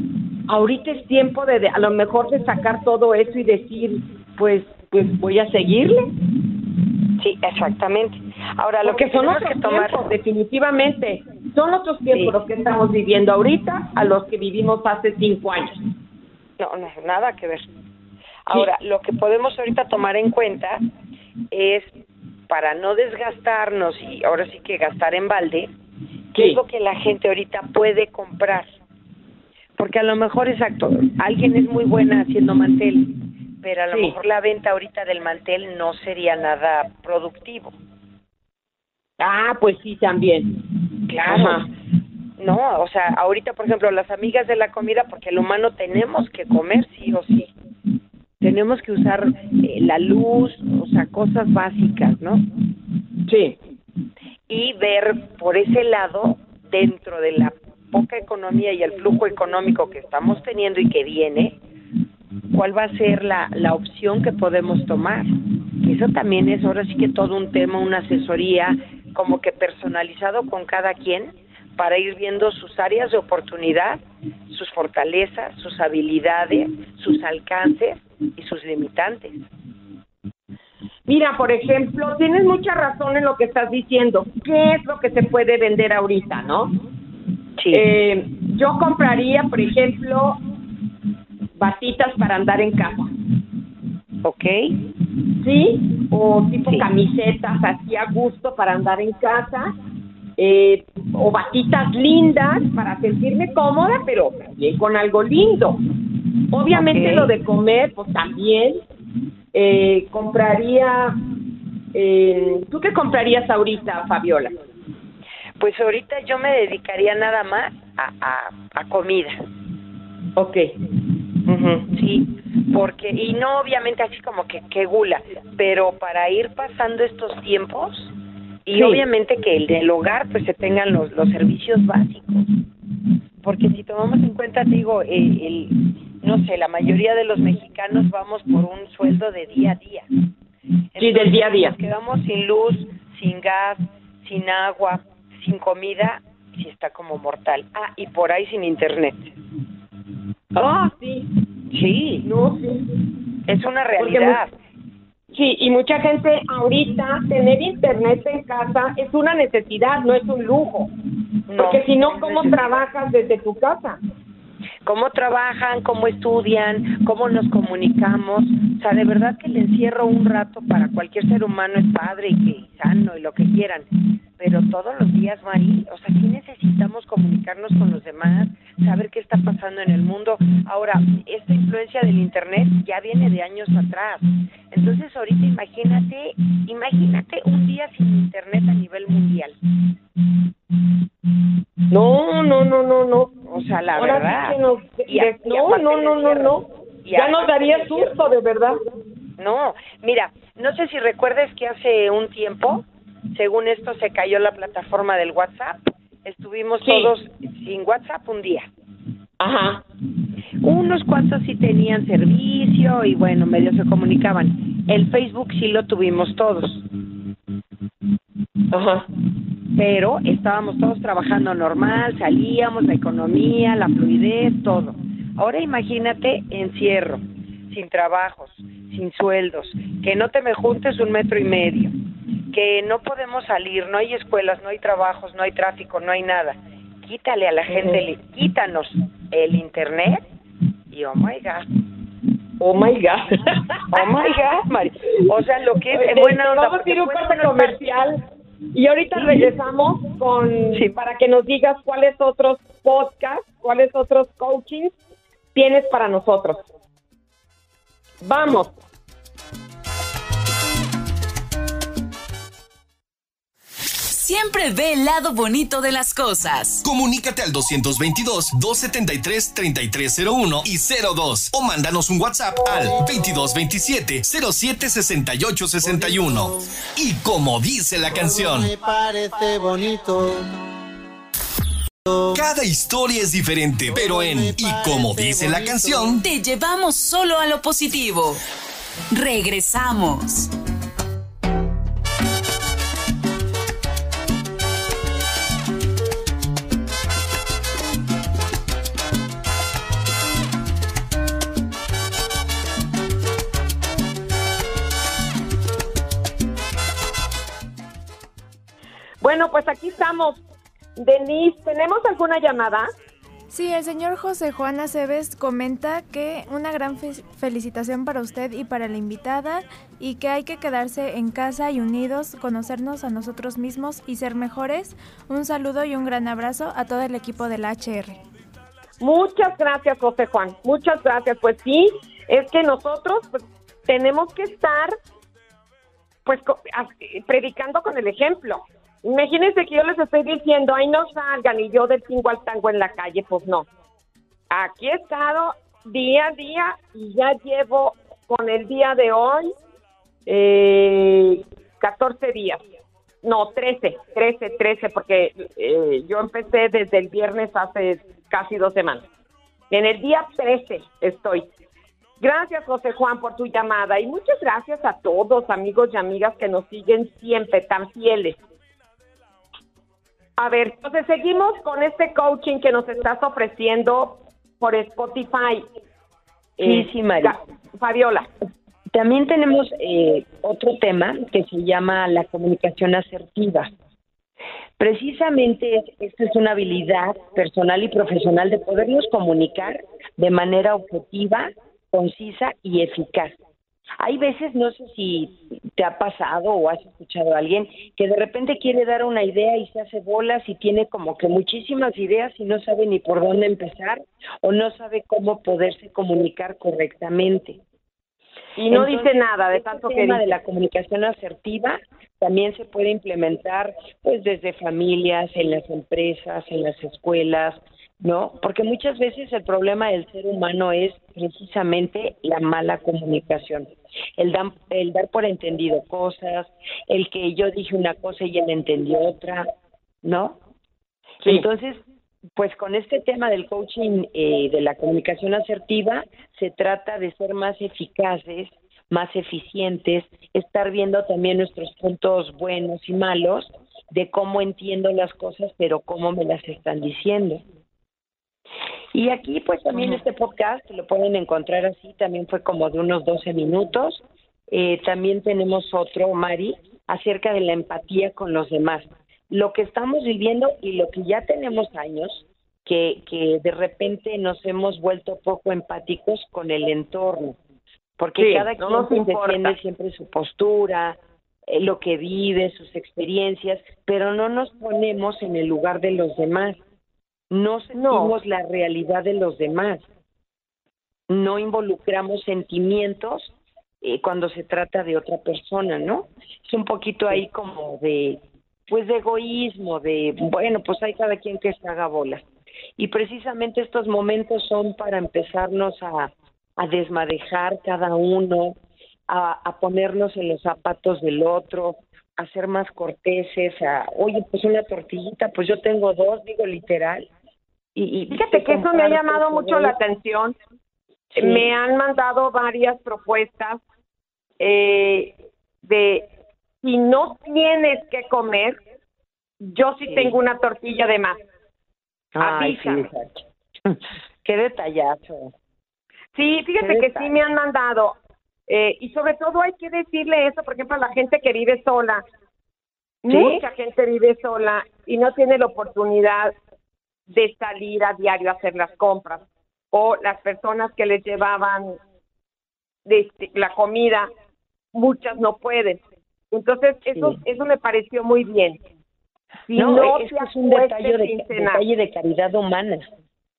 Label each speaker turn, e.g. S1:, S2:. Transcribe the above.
S1: Ahorita es tiempo de, a lo mejor de sacar todo eso y decir, pues, pues voy a seguirle.
S2: Sí, exactamente. Ahora, lo que son que tomar
S1: definitivamente son otros tiempos los que estamos viviendo ahorita a los que vivimos hace cinco años.
S2: No, no, nada que ver. Ahora, lo que podemos ahorita tomar en cuenta es para no desgastarnos y ahora sí que gastar en balde, qué es lo que la gente ahorita puede comprar. Porque a lo mejor, exacto, alguien es muy buena haciendo mantel, pero a lo mejor la venta ahorita del mantel no sería nada productivo.
S1: Ah, pues sí, también.
S2: Claro. No, o sea, ahorita, por ejemplo, las amigas de la comida, porque el humano tenemos que comer sí o sí. Tenemos que usar eh, la luz, o sea, cosas básicas, ¿no?
S1: Sí.
S2: Y ver por ese lado, dentro de la poca economía y el flujo económico que estamos teniendo y que viene, cuál va a ser la, la opción que podemos tomar. Eso también es ahora sí que todo un tema, una asesoría como que personalizado con cada quien para ir viendo sus áreas de oportunidad, sus fortalezas, sus habilidades, sus alcances y sus limitantes.
S1: Mira, por ejemplo, tienes mucha razón en lo que estás diciendo. ¿Qué es lo que se puede vender ahorita, no?
S2: Sí.
S1: Eh, yo compraría, por ejemplo, batitas para andar en casa.
S2: ¿Ok?
S1: ¿Sí? O tipo
S2: Sí.
S1: camisetas así a gusto para andar en casa. Eh, o batitas lindas para sentirme cómoda, pero también con algo lindo. Obviamente lo de comer, pues también. Eh, compraría... Eh, ¿Tú qué comprarías ahorita, Fabiola?
S2: Pues ahorita yo me dedicaría nada más a, a, a comida.
S1: Ok.
S2: Sí, porque, y no obviamente así como que, que gula, pero para ir pasando estos tiempos y
S1: Sí.
S2: obviamente que el del hogar pues se tengan los, los servicios básicos. Porque si tomamos en cuenta, digo, el, el, no sé, la mayoría de los mexicanos vamos por un sueldo de día a día.
S1: Sí, del día a día.
S2: Nos quedamos sin luz, sin gas, sin agua, sin comida, sí está como mortal. Ah, y por ahí sin internet.
S1: Ah, sí.
S2: Sí,
S1: No, sí.
S2: es una realidad.
S1: Sí, y mucha gente ahorita tener internet en casa es una necesidad, no es un lujo.
S2: No,
S1: Porque si no, ¿cómo trabajas desde tu casa?
S2: cómo trabajan, cómo estudian, cómo nos comunicamos. O sea, de verdad que el encierro un rato para cualquier ser humano es padre y que sano y lo que quieran. Pero todos los días, Mari, o sea, sí necesitamos comunicarnos con los demás, saber qué está pasando en el mundo. Ahora, esta influencia del Internet ya viene de años atrás. Entonces, ahorita imagínate, imagínate un día sin Internet a nivel mundial.
S1: No, no, no, no, no.
S2: O sea, la
S1: Ahora
S2: verdad.
S1: sí que nos-
S2: Y a-
S1: de-
S2: y
S1: no, no, no, no, no. Ya nos daría susto, de verdad.
S2: No, mira, no sé si recuerdes que hace un tiempo, según esto, se cayó la plataforma del WhatsApp. Estuvimos
S1: Sí.
S2: todos sin WhatsApp un día.
S1: Ajá.
S2: Unos cuantos sí tenían servicio y bueno, medio se comunicaban. El Facebook sí lo tuvimos todos,
S1: Ajá.
S2: pero estábamos todos trabajando normal, salíamos, la economía, la fluidez, todo. Ahora imagínate encierro, sin trabajos, sin sueldos, que no te me juntes un metro y medio, que no podemos salir, no hay escuelas, no hay trabajos, no hay tráfico, no hay nada. Quítale a la gente, el- quítanos el internet y oh my god.
S1: Oh my God.
S2: Oh my God, Mari. O sea, lo que es en buena onda.
S1: Vamos a ir un corte comercial y ahorita regresamos con
S2: Sí.
S1: para que nos digas cuáles otros podcasts, cuáles otros coachings tienes para nosotros. Vamos.
S3: Siempre ve el lado bonito de las cosas.
S4: Comunícate al 222-273-3301 y 02 o mándanos un WhatsApp al 2227-076861. Y como dice la canción,
S5: Me parece bonito.
S4: cada historia es diferente, pero en Y como dice la canción,
S3: Te llevamos solo a lo positivo. Regresamos.
S1: Bueno, pues aquí estamos. Denise, ¿tenemos alguna llamada?
S6: Sí, el señor José Juan Aceves comenta que una gran fe- felicitación para usted y para la invitada y que hay que quedarse en casa y unidos, conocernos a nosotros mismos y ser mejores. Un saludo y un gran abrazo a todo el equipo de la HR.
S1: Muchas gracias, José Juan. Muchas gracias. Pues sí, es que nosotros pues, tenemos que estar pues predicando con el ejemplo. Imagínense que yo les estoy diciendo, ay, no salgan y yo del tingo al tango en la calle, pues no. Aquí he estado día a día y ya llevo con el día de hoy eh, 14 días. No, 13, 13, 13, porque eh, yo empecé desde el viernes hace casi dos semanas. En el día 13 estoy. Gracias, José Juan, por tu llamada y muchas gracias a todos, amigos y amigas que nos siguen siempre tan fieles. A ver, entonces seguimos con este coaching que nos estás ofreciendo por Spotify.
S2: Sí, eh, sí, María.
S1: Fabiola.
S2: También tenemos eh, otro tema que se llama la comunicación asertiva. Precisamente esta es una habilidad personal y profesional de podernos comunicar de manera objetiva, concisa y eficaz. Hay veces, no sé si te ha pasado o has escuchado a alguien que de repente quiere dar una idea y se hace bolas y tiene como que muchísimas ideas y no sabe ni por dónde empezar o no sabe cómo poderse comunicar correctamente.
S1: Y no dice nada de este tanto que
S2: tema de la comunicación asertiva también se puede implementar pues desde familias, en las empresas, en las escuelas, ¿no? Porque muchas veces el problema del ser humano es precisamente la mala comunicación, el, el dar por entendido cosas, el que yo dije una cosa y él entendió otra, ¿no? Entonces, pues con este tema del coaching eh, de la comunicación asertiva, se trata de ser más eficaces, más eficientes, estar viendo también nuestros puntos buenos y malos, de cómo entiendo las cosas, pero cómo me las están diciendo. Y aquí pues también este podcast lo pueden encontrar así, también fue como de unos 12 minutos. Eh, también tenemos otro, Mari, acerca de la empatía con los demás. Lo que estamos viviendo y lo que ya tenemos años, que, que de repente nos hemos vuelto poco empáticos con el entorno, porque cada quien defiende siempre su postura, eh, lo que vive, sus experiencias, pero no nos ponemos en el lugar de los demás no sentimos la realidad de los demás, no involucramos sentimientos eh, cuando se trata de otra persona, ¿no? Es un poquito ahí como de, pues de egoísmo, de, bueno, pues hay cada quien que se haga bola. Y precisamente estos momentos son para empezarnos a, a desmadejar cada uno, a, a ponernos en los zapatos del otro, a ser más corteses, a, oye, pues una tortillita, pues yo tengo dos, digo literal,
S1: y, Fíjate que eso me ha llamado mucho la atención. Me han mandado varias propuestas eh, de si no tienes que comer, yo sí, tengo una tortilla de más.
S2: Ay, Qué detallazo.
S1: Sí, fíjate que sí me han mandado. Eh, y sobre todo hay que decirle eso, por ejemplo, a la gente que vive sola. Mucha gente vive sola y no tiene la oportunidad de salir a diario a hacer las compras o las personas que les llevaban de la comida, muchas no pueden. Entonces, eso eso me pareció muy bien.
S2: Si no, es, un detalle de, detalle de caridad humana.